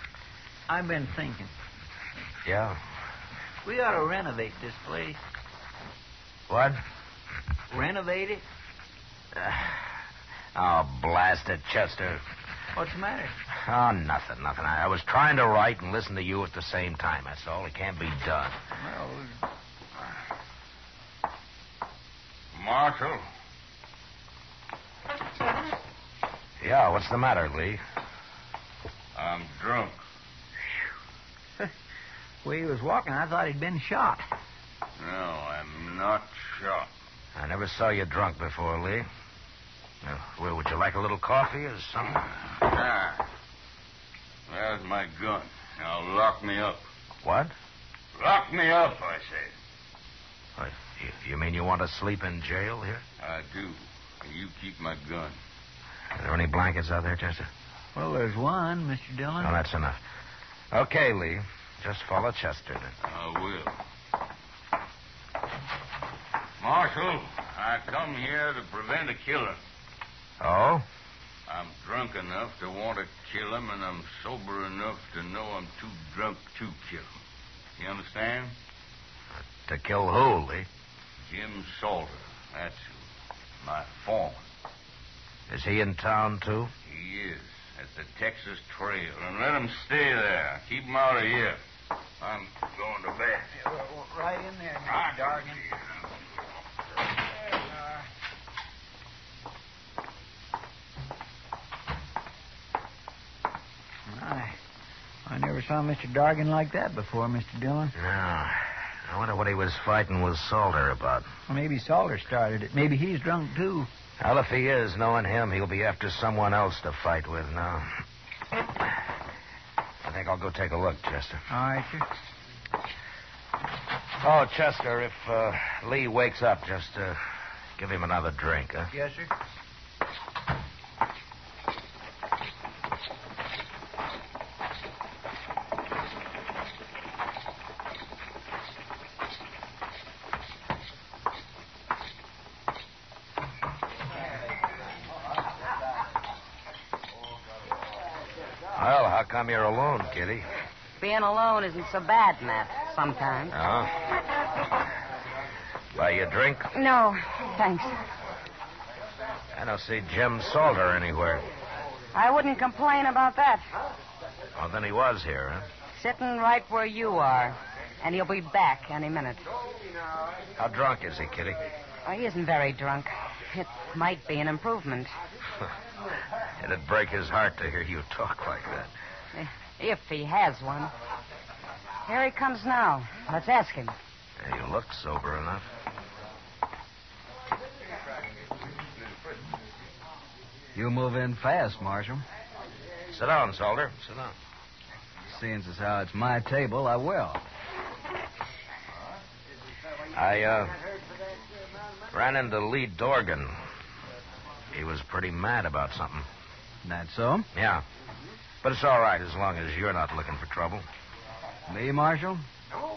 I've been thinking. Yeah. We ought to renovate this place. What? Renovate it? Oh, blast it, Chester. What's the matter? Oh, nothing, nothing. I, I was trying to write and listen to you at the same time. That's all. It can't be done. Well, Marshal, Yeah, what's the matter, Lee? I'm drunk. way he was walking, I thought he'd been shot. No, I'm not shot. I never saw you drunk before, Lee. Uh, well, would you like a little coffee or something? Ah. There's my gun. Now lock me up. What? Lock me up, I say. What, you, you mean you want to sleep in jail here? I do. You keep my gun. Are there any blankets out there, Chester? Well, there's one, Mr. Dillon. No, that's enough. Okay, Lee. Just follow Chester. then. I will. Marshal, I come here to prevent a killing. Oh? I'm drunk enough to want to kill him, and I'm sober enough to know I'm too drunk to kill him. You understand? To kill who, Lee? Jim Salter. That's who. My foreman. Is he in town, too? He is at the Texas Trail. And let him stay there. Keep him out of here. I'm going to bed. Right in there, I Mr. can Dargan. see it. uh, I, I never saw Mr. Dargan like that before, Mr. Dillon. No. I wonder what he was fighting with Salter about. Maybe Salter started it. Maybe he's drunk, too. Well, if he is, knowing him, he'll be after someone else to fight with now. I think I'll go take a look, Chester. All right, sir. Oh, Chester, if uh, Lee wakes up, just uh, give him another drink, huh? Yes, sir. Well, how come you're alone, Kitty? Being alone isn't so bad, Matt, sometimes. Huh? Buy you a drink? No, thanks. I don't see Jim Salter anywhere. I wouldn't complain about that. Well, then he was here, huh? Sitting right where you are. And he'll be back any minute. How drunk is he, Kitty? Oh, he isn't very drunk. It might be an improvement. It'd break his heart to hear you talk like that. If he has one. Here he comes now. Let's ask him. Yeah, you look sober enough. You move in fast, Marshal. Sit down, Salter. Sit down. Seeing as how it's my table, I will. I uh, ran into Lee Dorgan. He was pretty mad about something. That so? Yeah. But it's all right as long as you're not looking for trouble. Me, Marshal?